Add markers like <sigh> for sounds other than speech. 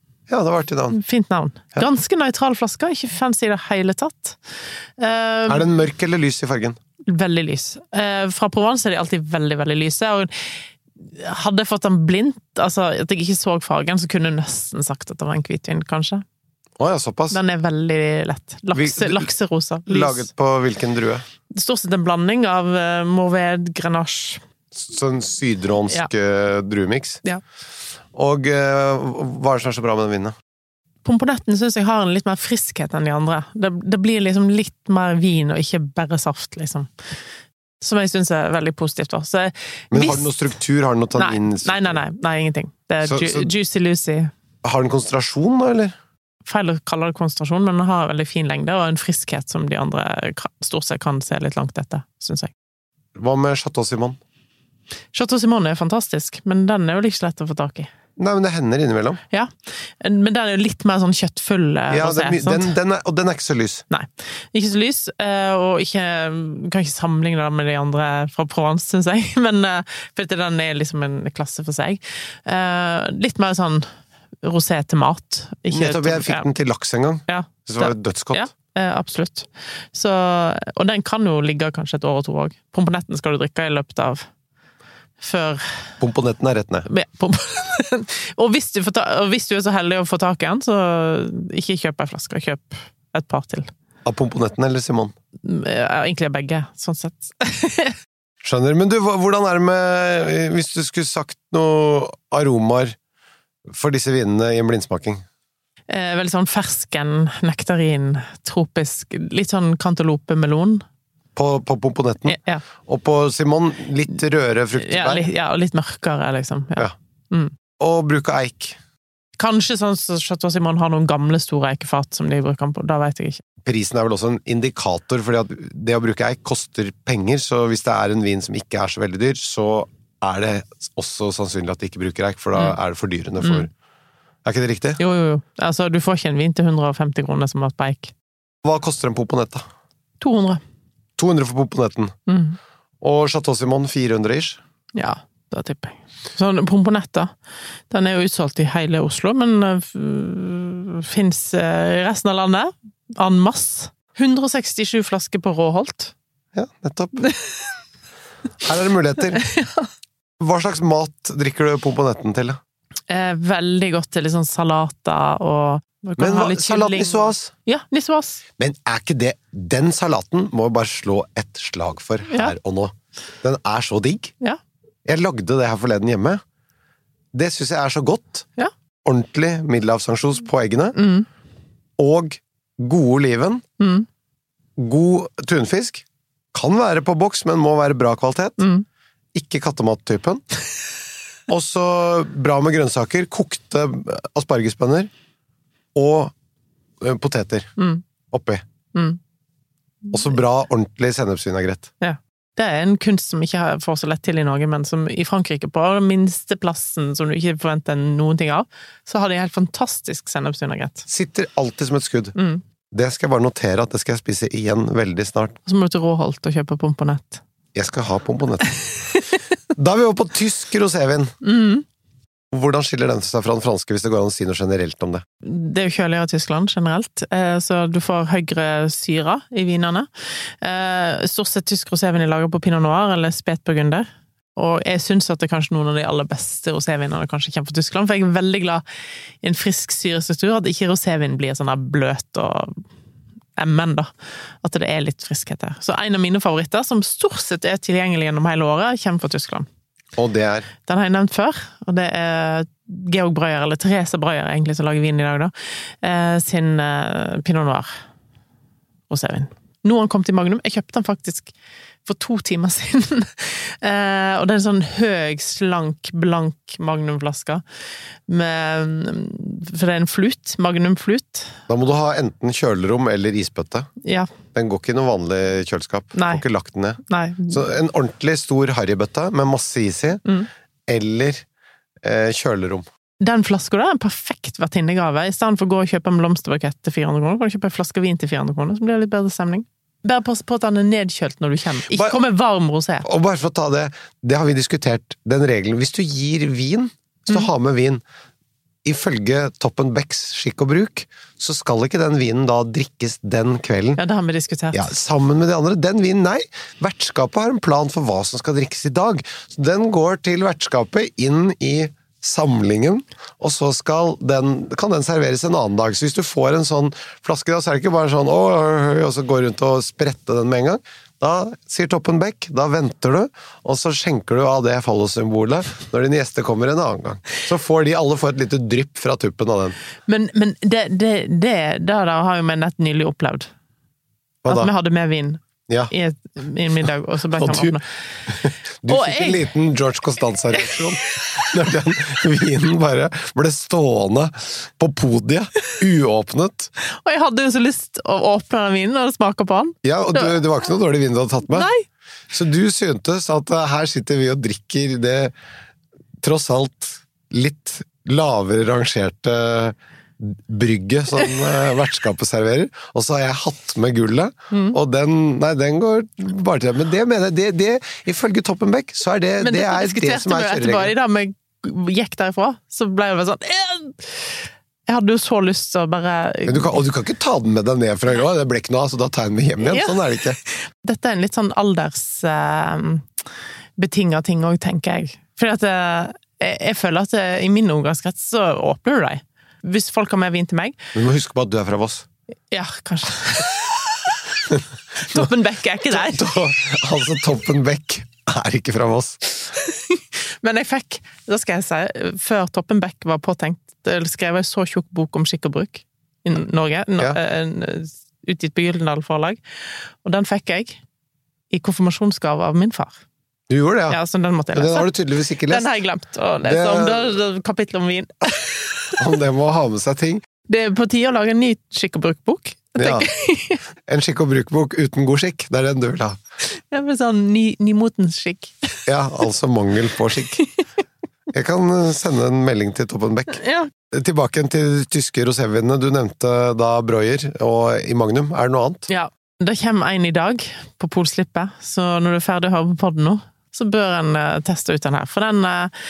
Ja, det var artig navn. Fint navn. Ganske nøytral flaske, ikke fancy i det hele tatt. Eh, Er den mørk eller lys i fargen? Veldig lys. Eh, fra Provence er de alltid veldig, veldig lyse. og hadde jeg fått den blindt, altså at jeg ikke så fargen, så kunne jeg nesten sagt at det var en hvitvin, kanskje. Å ja, såpass. Den er veldig lett. Lakse, Vi- lakserosa. Lys. Laget på hvilken drue? Stort sett en blanding av uh, Mourved, Grenache Sånn sydronsk eh, druemiks. Ja. Og eh, hva er det som er så bra med den vinen? Pomponetten syns jeg har en litt mer friskhet enn de andre. Det, det blir liksom litt mer vin og ikke bare saft, liksom. Som jeg syns er veldig positivt. da. Så jeg- Men hvis- har den noe struktur? Har den noe Nei, tannin? nei, nei, nei, nei, ingenting. Det er Så- ju, så- Juicy Lucy. Har den konsentrasjon, da, eller? Feil å kalle det konsentrasjon, men den har en veldig fin lengde og en friskhet som de andre kan- stort sett kan se litt langt etter, syns jeg. Hva med Chateau Simon? Chateau Simone er fantastisk, men den er jo ikke så lett å få tak i. Nei, men det hender innimellom. Ja, Men den er jo litt mer sånn kjøttfull. eh, Ja, det rosé, er my- sant? den, den er, og den er ikke så lys. Nei. Ikke så lys, eh, og ikke, kan ikke sammenligne den med de andre fra Provence, syns jeg. <laughs> Men eh, for at den er liksom en klasse for seg. Eh, Litt mer sånn rosé til mat. Ikke- Nettopp, jeg fikk den til laks en gang. Ja, Så det var det dødsgodt. ja eh, absolutt. Så, og den kan jo ligge kanskje et år og to òg. Pomponetten skal du drikke i løpet av før Pomponetten er rett ned. ja, pomp- <laughs> og, hvis du får ta, og hvis du er så heldig å få tak i den, så ikke kjøp ei flaske, kjøp et par til. Av pomponetten eller Simon? Ja, Egentlig begge, sånn sett. Skjønner. Men du, hva- hvordan er det med eh, Hvis du skulle sagt noe aromaer for disse vinene i en blindsmaking? Eh, veldig sånn fersken, nektarin, tropisk. Litt sånn kantelope-melon. På, på pomponetten? Ja, ja, Og på Simon litt rødere ja, fruktbær? litt, ja, og litt mørkere, liksom. Ja. Ja. Mm. Og bruke eik. Kanskje sånn som Chateau Simon har noen gamle store eikefat som de bruker den på. Da vet jeg ikke. Prisen er vel også en indikator, fordi at det å bruke eik koster penger, så hvis det er en vin som ikke er så veldig dyr, så er det også sannsynlig at de ikke bruker eik, for da Mm. er det fordyrende for Er ikke det riktig? Jo, jo, jo. Altså, du får ikke en vin til 150 kroner som har vært på eik. Hva koster en poponett, da? 200. 200 for poponetten. Mm. Og Chateau Simon 400 ish. Ja, da tipper jeg. Sånn Pomponetta. Den er jo utsolgt i hele Oslo, men fins i resten av landet. En masse. 167 flasker på Råholt. Ja, <laughs> nettopp. Her er det muligheter. Hva slags mat drikker du poponetten til? da? Eh, veldig godt til litt sånn salater og du kan Men ha hva, litt salat kylling. nisoise? Ja, nisoas. Men er ikke det Den salaten må vi bare slå et slag for Ja. her og nå. Den er så digg. Ja. Jeg lagde det her forleden hjemme. Det syns jeg er så godt. Ja. Ordentlig middelavsansjos på eggene. Mm. Og gode oliven. Mm. God tunfisk. Kan være på boks, men må være bra kvalitet. Mm. Ikke kattemattypen. Og så bra med grønnsaker. Kokte aspargesbønner. Og eh, poteter Mm. oppi. Mm. Og så bra, ordentlig sennepsvinagrett. Det er en kunst som ikke har- får så lett til i Norge, men som i Frankrike, på den minste plassen som du ikke forventer noen ting av, så har de helt fantastisk sennepsvinagrett. Sitter alltid som et skudd. Mm. Det skal jeg bare notere at det skal jeg spise igjen veldig snart. Og så må du til Råholt og kjøpe pomponett. Jeg skal ha <laughs> pomponetter. da er vi over på tysk rosévin. Mm. Hvordan skiller den seg fra den franske, hvis det går an å si noe generelt om det? Det er jo kjøligere i Tyskland generelt, eh, så du får høyere syre i vinene. Eh, Stort sett tysk rosévin de lager på pinot noir eller spetburgunder. Og jeg syns at det er kanskje noen av de aller beste rosévinene kanskje kommer fra Tyskland, for jeg er veldig glad i en frisk syrestruktur, at ikke rosévin blir sånn der bløt og emmen, da. At det er litt friskhet der. Så en av mine favoritter, som stort sett er tilgjengelig gjennom hele året, kommer fra Tyskland. Og det er Den har jeg nevnt før, og det er Georg Brøyer, eller Therese Brøyer egentlig, som lager vin i dag, da, eh, sin eh, pinot noir rosévin. Nå har den kommet i Magnum. Jeg kjøpte den faktisk for to timer <laughs> siden. eh, og det er en sånn høy, slank, blank magnumflaske. med- mm, For det er en flut. Magnumflut. Da må du ha enten kjølerom eller isbøtte. Ja, Den går ikke i noe vanlig kjøleskap. Nei. Får ikke lagt den ned. nei. Så en ordentlig stor harrybøtte med masse is i, Mm. eller eh, kjølerom. Den flaska der er en perfekt vertinnegave. I stedet for å gå og kjøpe en blomsterbukett til 400 kroner, kan du kjøpe en flaske vin til 400 kroner, så blir det litt bedre stemning. Bare pass på at den er nedkjølt når du kommer. Ikke Bare- kom med varm rosé. Og bare for å ta det, det har vi diskutert, den regelen. Hvis du gir vin, hvis du har med vin, ifølge Toppen Becks skikk og bruk, så skal ikke den vinen da drikkes den kvelden. Ja, det har vi diskutert. Ja, sammen med de andre. Den vinen, nei. Vertskapet har en plan for hva som skal drikkes i dag. Så den går til vertskapet inn i samlingen, og så skal den, kan den serveres en annen dag. Så hvis du får en sånn flaske, da, så er det ikke bare sånn «Åh, øh, øh», og så gå rundt og sprette den med en gang. Da sier Toppen Beck, da venter du, og så skjenker du av det fallosymbolet når dine gjester kommer en annen gang. Så får de alle får et lite drypp fra tuppen av den. Men, men det, det, det, det der har jo vi nett nylig opplevd. Hva At da? vi hadde med vin Ja. i, et, i en middag, og så ble Og han du, åpna. du Og fikk en jeg- liten George Costanza-reaksjon når den vinen bare ble stående på podiet, uåpnet. Og jeg hadde jo så lyst å åpne den vinen og smake på den. Ja, og du, Det var ikke noe dårlig vin du hadde tatt med. Nei! Så du syntes at eh, her sitter vi og drikker det tross alt litt lavere rangerte brygget som eh, vertskapet serverer, og så har jeg hatt med gullet, Mm. og den, nei, den går bare til Men det mener jeg, det, det ifølge Toppenbeck, så er det Men det, det, er det diskuterte som vi er jo etterpå. kjøreregelen. I dag vi gikk derifra, så ble det bare sånn «Eh!» Jeg hadde jo så lyst til å bare Men du kan, og du kan ikke ta den med deg ned fra øya, det ble ikke noe av, så da tar jeg den med hjem igjen. Ja. Sånn er det ikke. <laughs> Dette er en litt sånn aldersbetinga ting òg, tenker jeg. Fordi at eh, jeg, jeg føler at eh, i min omgangskrets så åpner du deg. Hvis folk har med vin til meg, Men du må huske på at du er fra Voss. ja, kanskje. <laughs> Toppen Beck er ikke <laughs> der. To- altså, Toppenbeck er ikke fra Voss. Men jeg fikk, da skal jeg si, før Toppen Beck var påtenkt, eller skrev jeg så tjukk bok om skikk og bruk i Norge, no, Ja. en, eh, utgitt på Gyldendal Forlag, og den fikk jeg i konfirmasjonsgave av min far. Du gjorde det, Ja, Ah. ja. så den måtte jeg Men den lese. har du tydeligvis ikke Den lest, har jeg glemt å lese om. Det er kapittel om vin. om det må ha med seg <laughs> ting. Det er på tide å lage en ny skikk og bruk-bok. Ja. <laughs> Ja. En skikk og bruk-bok uten god skikk, det er den du vil ha. Sånn ny, nymotens skikk. Ja, altså mangel på skikk. <laughs> Jeg kan eh, sende en melding til Toppenbeck. Ja. Tilbake igjen til de tyske rosévinene. Du nevnte da Breuer og i Magnum. Er det noe annet? ja. Det kommer en i dag på Polslippet, så når du er ferdig å høre på podden nå, så bør en eh, teste ut den her. For den uh,